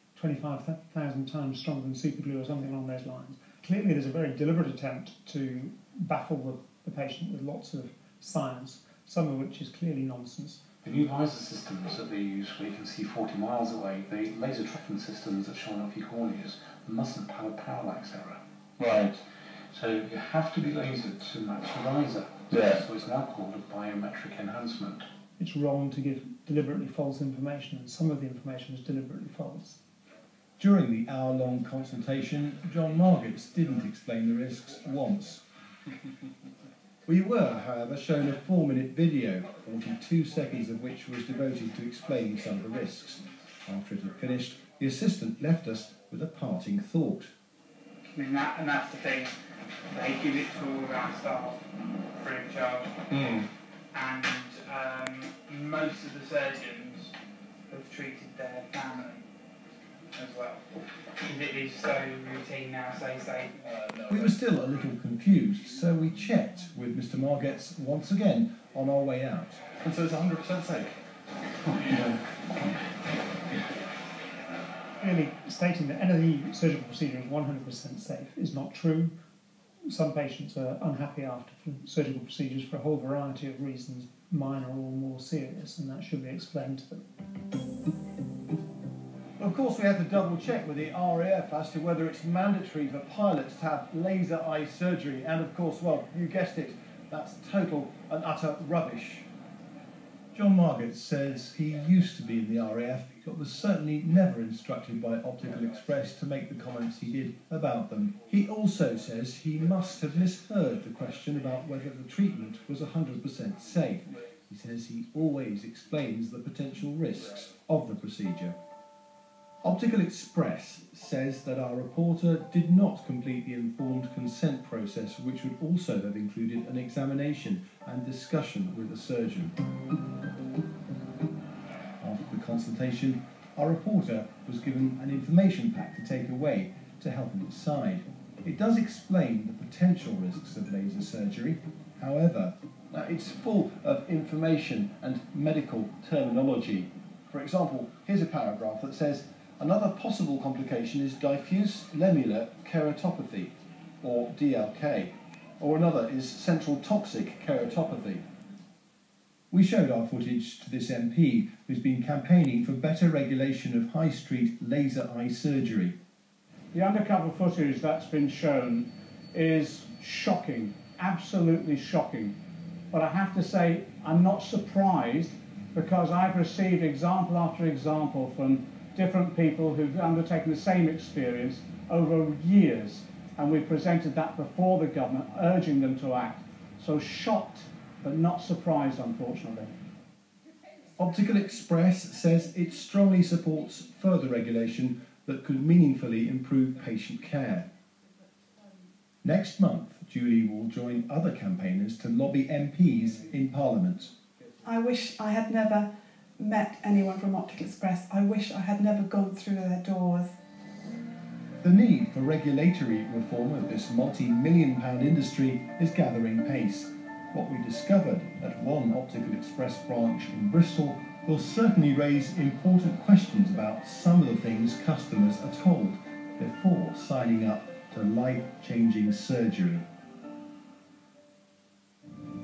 25,000 times stronger than superglue or something along those lines. Clearly, there's a very deliberate attempt to baffle the, the patient with lots of science, some of which is clearly nonsense. The new laser systems that they use where you can see 40 miles away, the laser tracking systems that shine off your corneas mustn't have a parallax error. Right. So you have to be lasered to match the laser. Yeah. So it's now called a biometric enhancement. It's wrong to give deliberately false information, and some of the information is deliberately false. During the hour-long consultation, John Margetts didn't explain the risks once. We were, however, shown a four-minute video, 42 seconds of which was devoted to explaining some of the risks. After it had finished, the assistant left us with a parting thought. I mean, that, and that's the thing. They give it to all of our staff free of charge, Mm. and um, most of the surgeons have treated their family as well. Because it is so routine now, so safe. Uh, we were still a little confused, so we checked with Mr. Margetts once again on our way out. And so it's 100% safe. Clearly, stating that any surgical procedure is 100% safe is not true. Some patients are unhappy after surgical procedures for a whole variety of reasons, minor or more serious, and that should be explained to them. Of course, we had to double check with the RAF as to whether it's mandatory for pilots to have laser eye surgery, and of course, well, you guessed it, that's total and utter rubbish. John Margetts says he used to be in the RAF, but was certainly never instructed by Optical Express to make the comments he did about them. He also says he must have misheard the question about whether the treatment was 100% safe. He says he always explains the potential risks of the procedure. Optical Express says that our reporter did not complete the informed consent process, which would also have included an examination and discussion with the surgeon. After the consultation, our reporter was given an information pack to take away to help him decide. It does explain the potential risks of laser surgery. However, it's full of information and medical terminology. For example, here's a paragraph that says another possible complication is diffuse lamellar keratopathy, or DLK, or another is central toxic keratopathy. We showed our footage to this MP who's been campaigning for better regulation of high street laser eye surgery. The undercover footage that's been shown is shocking, absolutely shocking. But I have to say, I'm not surprised because I've received example after example from different people who've undertaken the same experience over years. And we presented that before the government, urging them to act. So shocked, but not surprised, unfortunately. Optical Express says it strongly supports further regulation that could meaningfully improve patient care. Next month, Julie will join other campaigners to lobby MPs in Parliament. I wish I had never met anyone from Optical Express. I wish I had never gone through their doors. The need for regulatory reform of this multi-million pound industry is gathering pace. What we discovered at one Optical Express branch in Bristol will certainly raise important questions about some of the things customers are told before signing up to life-changing surgery.